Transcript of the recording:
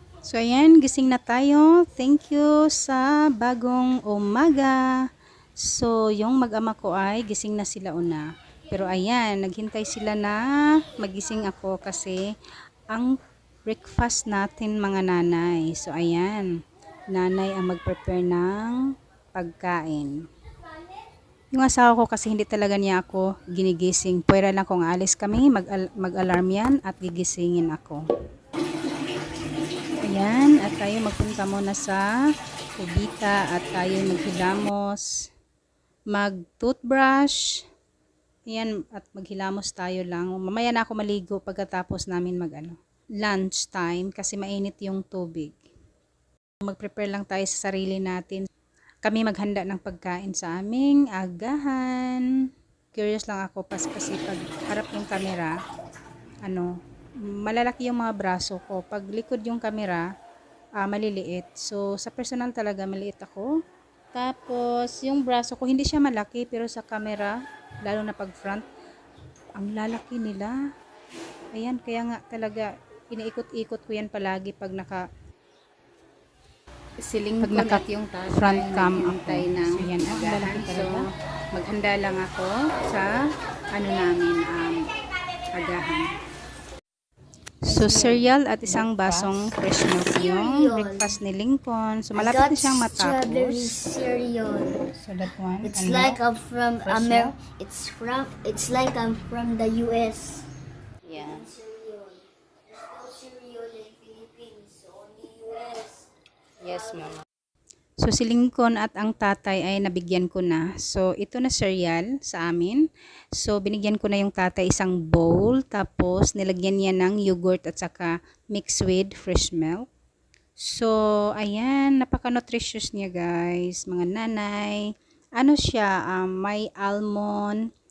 So ayan, gising na tayo. Thank you sa bagong umaga. So yung mag-ama ko ay gising na sila una. Pero ayan, naghintay sila na magising ako kasi ang breakfast natin mga nanay. So ayan, nanay ang mag-prepare ng pagkain. Yung asawa ko kasi hindi talaga niya ako ginigising. Pwera lang kung alis kami, mag- mag-alarm yan at gigisingin ako. Ayan, at tayo magpunta muna sa kubita at tayo maghilamos, mag-toothbrush, ayan, at maghilamos tayo lang. Mamaya na ako maligo pagkatapos namin mag ano, lunch time kasi mainit yung tubig. Mag-prepare lang tayo sa sarili natin kami maghanda ng pagkain sa aming agahan. Curious lang ako pas kasi pag harap yung camera, ano, malalaki yung mga braso ko. Pag likod yung camera, ah, maliliit. So, sa personal talaga, maliit ako. Tapos, yung braso ko, hindi siya malaki, pero sa camera, lalo na pag front, ang lalaki nila. Ayan, kaya nga talaga, iniikot-ikot ko yan palagi pag naka siling Pag naka- yung tatay front cam ako. ng So, yan, ang agahan. So, maghanda lang ako sa ano namin, um, agahan. So, cereal at isang basong fresh milk yung breakfast ni Lincoln. So, malapit na siyang Strawberry matapos. cereal. So, that one. It's ano? like I'm from Amer. It's from. It's like I'm from the U.S. Yan. Cereal. There's no cereal in Philippines. Only U.S. Yes, mama. So, si Lincoln at ang tatay ay nabigyan ko na. So, ito na cereal sa amin. So, binigyan ko na yung tatay isang bowl. Tapos, nilagyan niya ng yogurt at saka mixed with fresh milk. So, ayan. Napaka-nutritious niya, guys. Mga nanay. Ano siya? Um, may almond,